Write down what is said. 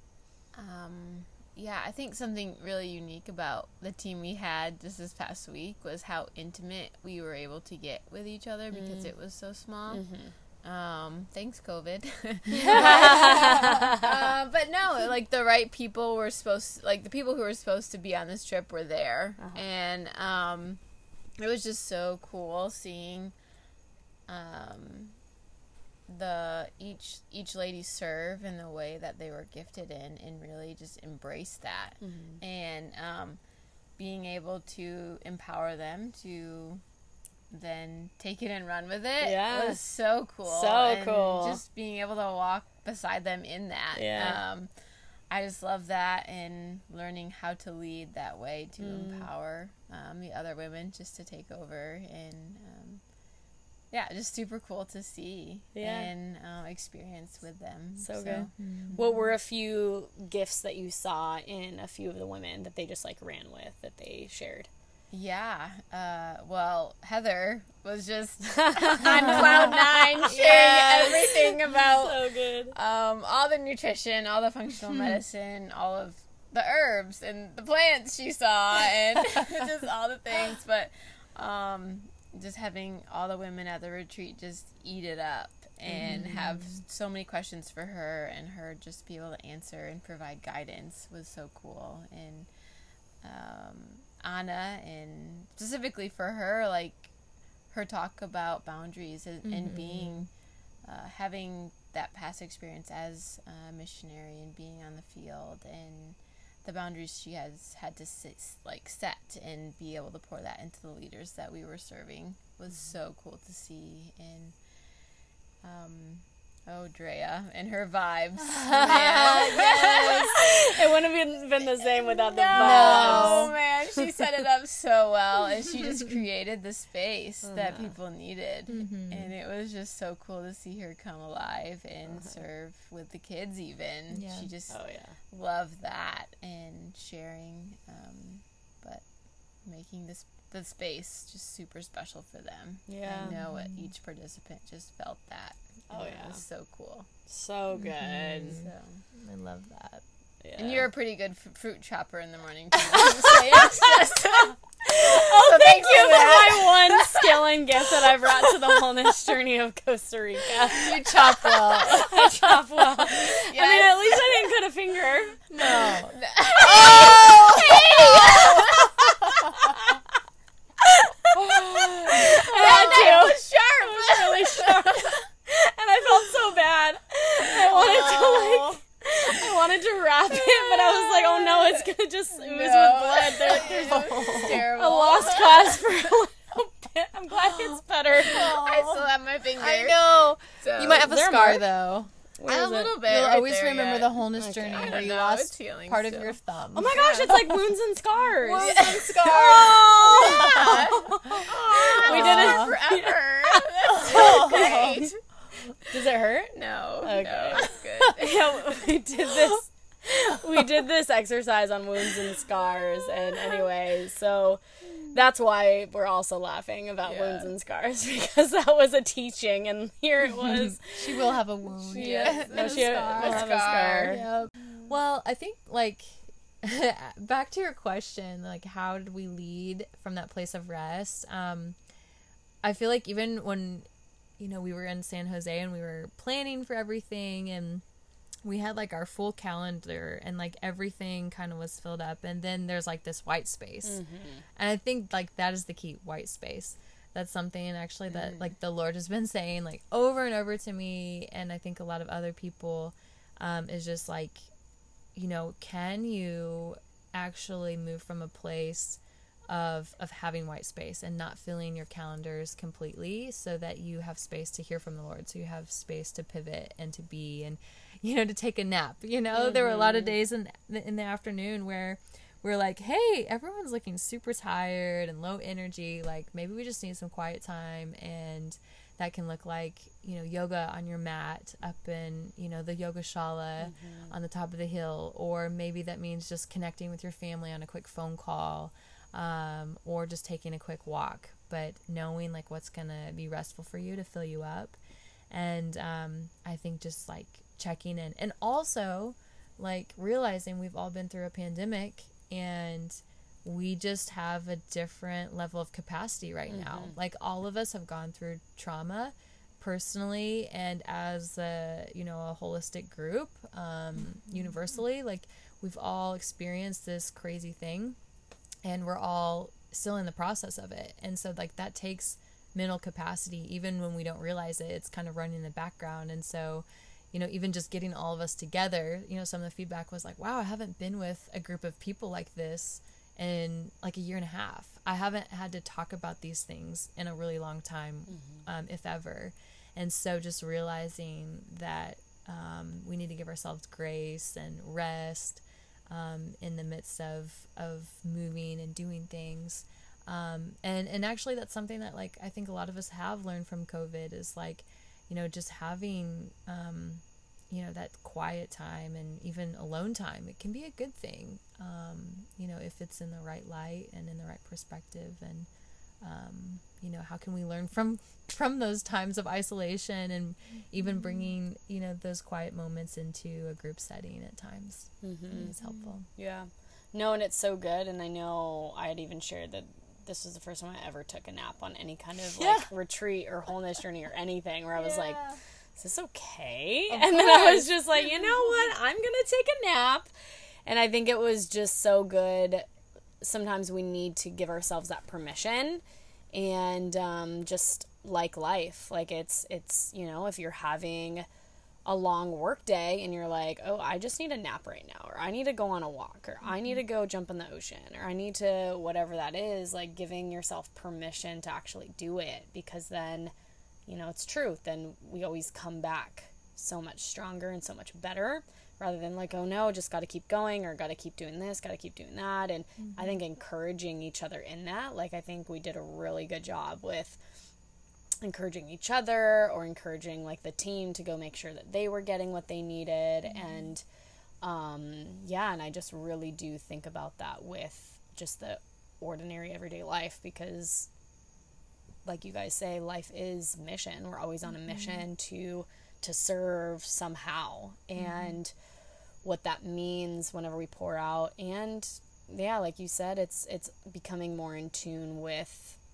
Um, yeah, I think something really unique about the team we had just this past week was how intimate we were able to get with each other because mm. it was so small. Mm-hmm. Um, thanks, COVID. uh, but no, like the right people were supposed, like the people who were supposed to be on this trip were there, and um, it was just so cool seeing um, the each each lady serve in the way that they were gifted in and really just embrace that. And um, being able to empower them to then take it and run with it Yeah. It was so cool So And cool. just being able to walk beside them in that Yeah. um, I just love that and learning how to lead that way to Mm. empower um, the other women just to take over and um, yeah, just super cool to see Yeah. and uh, experience with them. So good. What were a few gifts that you saw in a few of the women that they just like ran with that they shared? Yeah. Uh, well, Heather was just on cloud nine, sharing everything about So good. um, all the nutrition, all the functional medicine, all of the herbs and the plants she saw, and just all the things. But um, just having all the women at the retreat just eat it up and have so many questions for her, and her just be able to answer and provide guidance was so cool. And um, Anna, and specifically for her, like her talk about boundaries and, and being uh, having that past experience as a missionary and being on the field and the boundaries she has had to sit, like set and be able to pour that into the leaders that we were serving was so cool to see and um oh Drea and her vibes man. It wouldn't have been, been the same without the vibes. Oh man, she set it up so well, and she just created the space that people needed, Mhm. and it was just so cool to see her come alive and serve with the kids. Even Yeah. she just Oh yeah. loved that and sharing, um, but making this the space just super special for them. Yeah. I know it, each participant just felt that. Oh, yeah. was so cool. So good. Mm-hmm. So. I love that. Yeah. And you're a pretty good f- fruit chopper in the morning too. Oh, so yeah, it's just- Oh, So thank you for that. my one skill and gift that I brought to the wellness journey of Costa Rica. you chop well. I chop well. I mean, at least I didn't cut a finger. No. I had to. was sharp. It was really sharp. And I felt so bad. I wanted to like oh. I wanted to wrap it, but I was like, oh no, it's gonna just ooze with blood. There, there's a, terrible. a lost cause for a little bit. I'm glad it's oh. better. I still have my finger. I know. So. You might have a Is there a scar mark? though. Where a is it? little bit. You'll right always remember yet. the wholeness Okay. journey where don't you know, lost part still. of your thumb. Oh my gosh, it's like wounds and scars. Wounds and scars. Oh! we We did did it it. forever. That's so great. Does it hurt? No. Okay. No, it's good. yeah, we did this. We did this exercise on wounds and scars, and anyway, so that's why we're also laughing about Yeah. wounds and scars because that was a teaching, and here it was. She will have a wound. Yes, no, she will have a Scar. scar. Yep. Well, I think like back to your question, like how did we lead from that place of rest? Um, I feel like even when you know we were in San Jose and we were planning for everything and we had like our full calendar and like everything kind of was filled up and then there's like this white space. And i think like that is the key white space. That's something actually that like the lord has been saying like over and over to me and i think a lot of other people um, is just like you know can you actually move from a place of of having white space and not filling your calendars completely so that you have space to hear from the lord so you have space to pivot and to be and you know to take a nap you know? There were a lot of mm-hmm. days in the, in the afternoon where we're like hey everyone's looking super tired and low energy like maybe we just need some quiet time and that can look like you know yoga on your mat up in you know the yoga shala mm-hmm. on the top of the hill or maybe that means just connecting with your family on a quick phone call um, or just taking a quick walk but knowing like what's gonna be restful for you to fill you up. And um, i think just like checking in. And also like realizing we've all been through a pandemic and we just have a different level of capacity right now. Like all of us have gone through trauma personally and as a you know a holistic group um, universally. Like we've all experienced this crazy thing and we're all still in the process of it. And so like that takes mental capacity even when we don't realize it it's kind of running in the background. And so you know even just getting all of us together you know some of the feedback was like wow i haven't been with a group of people like this in like a year and a half. I haven't had to talk about these things in a really long time um, if ever. And so just realizing that um, we need to give ourselves grace and rest um, in the midst of of moving and doing things. Um, and and actually that's something that like I think a lot of us have learned from COVID is like you know just having um, you know that quiet time and even alone time it can be a good thing um, you know if it's in the right light and in the right perspective and um, you know how can we learn from from those times of isolation and even bringing you know those quiet moments into a group setting at times Mm-hmm. is helpful Yeah. No, and it's so good. And I know I had even shared that this was the first time I ever took a nap on any kind of like retreat or wholeness journey or anything where I was like, is this okay? and then I was just like, you know what? I'm going to take a nap. And I think it was just so good. Sometimes we need to give ourselves that permission and um, just like life. Like it's, it's, you know, if you're having a long work day and you're like, oh, I just need a nap right now, or I need to go on a walk, or I need to go jump in the ocean, or I need to whatever that is, like giving yourself permission to actually do it because then, you know, it's true. Then we always come back so much stronger and so much better rather than like, oh no, just got to keep going or got to keep doing this, got to keep doing that. And I think mm-hmm. encouraging each other in that, like, I think we did a really good job with encouraging each other or encouraging like the team to go make sure that they were getting what they needed. Mm-hmm. And um yeah and i just really do think about that with just the ordinary everyday life because like you guys say life is mission. We're always on a mm-hmm. mission to to serve somehow. And what that means whenever we pour out. And yeah like you said it's it's becoming more in tune with